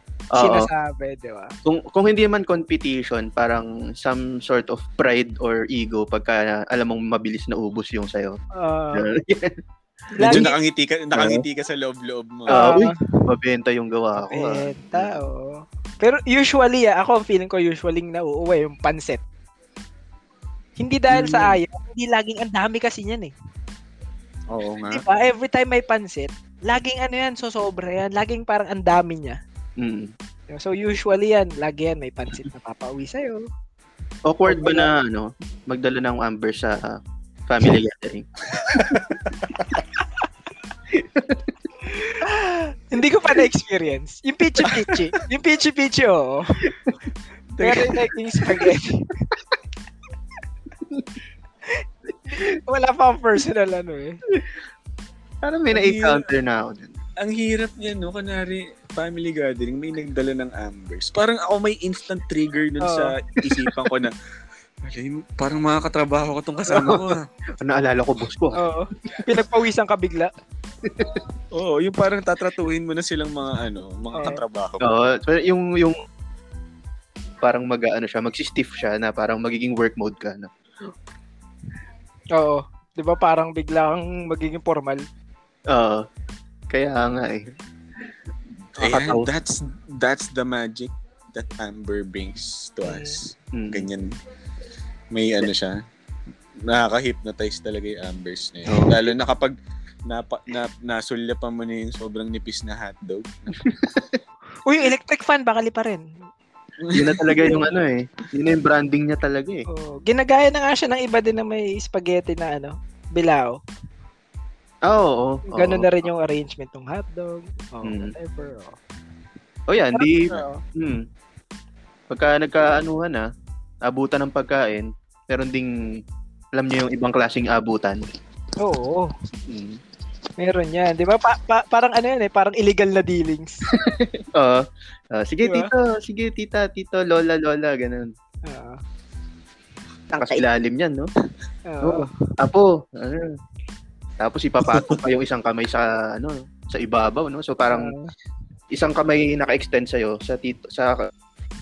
Oo. sinasabi, di ba? kung kung hindi man competition, parang some sort of pride or ego pagka alam mong mabilis na ubos yung sayo. Uh, Medyo lagi, nakangiti ka, nakangiti ka sa loob-loob mo. Ah, Ah. uy, mabenta yung gawa ko. ah. Benta, oo. Pero usually, ah, ako ang feeling ko usually na uuwi yung pansit. Hindi dahil Hmm. sa ayaw, hindi laging ang dami kasi niyan eh. Oo nga. Di ba? Diba? Every time may pansit, laging ano yan, sosobra yan, laging parang ang dami niya. Diba? Mm. So usually yan, lagi yan, may pansit na papauwi sa'yo. Awkward ba na ano, magdala ng amber sa ah, family gathering? Hindi ko pa na-experience. Yung Pichi Pichi. yung Pichi Pichi, oo. Pero yung making spaghetti. Wala pa akong personal ano eh. Parang may na-encounter na ako dun. Ang hirap niya, no? Kunwari, family gathering, may nagdala ng ambers. Parang ako may instant trigger dun Oo. sa isipan ko na, Alay, parang makakatrabaho ko tong kasama ko. ah." Ano naalala ko, boss ko? Oo. Pinagpawisan ka bigla. Oo, yung parang tatratuhin mo na silang mga ano, mga Oo. katrabaho. mo. Oo, pero yung, yung parang mag ano siya, magsistiff siya na parang magiging work mode ka ano. na. Oo. Di ba parang bigla kang magiging formal? Oo. kaya nga eh. Ayan, Nakakatawa. that's, that's the magic that amber brings to us. Mm. Ganyan. May ano siya. Nakaka-hypnotize talaga yung ambers na yun. Oo. Lalo na kapag napa, na, nasulyapan mo na yung sobrang nipis na hotdog. Uy, yung electric fan, bakali pa rin. Yun na talaga yung ano eh. Yun na yung branding niya talaga eh. Oo. Ginagaya na nga siya ng iba din na may spaghetti na ano, bilao. Ah, Oo. oo, oo. Ganun na rin yung arrangement ng hotdog. Oh, Mm. whatever. Oh. O yan, di... Oo. Hmm. Pagka nagkaanuhan na, abutan ng pagkain, meron ding... Alam niyo yung ibang klaseng abutan. Oo. Mm. Meron yan. Di ba? Pa- pa- parang ano yan eh, parang illegal na dealings. Oo. Ah, sige, Diba? tito. Sige, tita, tito, lola, lola, ganun. Oo. Tapos ilalim niyan, no? Oo. Apo. Ano? Tapos ipapatok pa yung isang kamay sa ano, sa ibabaw, no? So parang Oo. isang kamay naka-extend sa sa tito, sa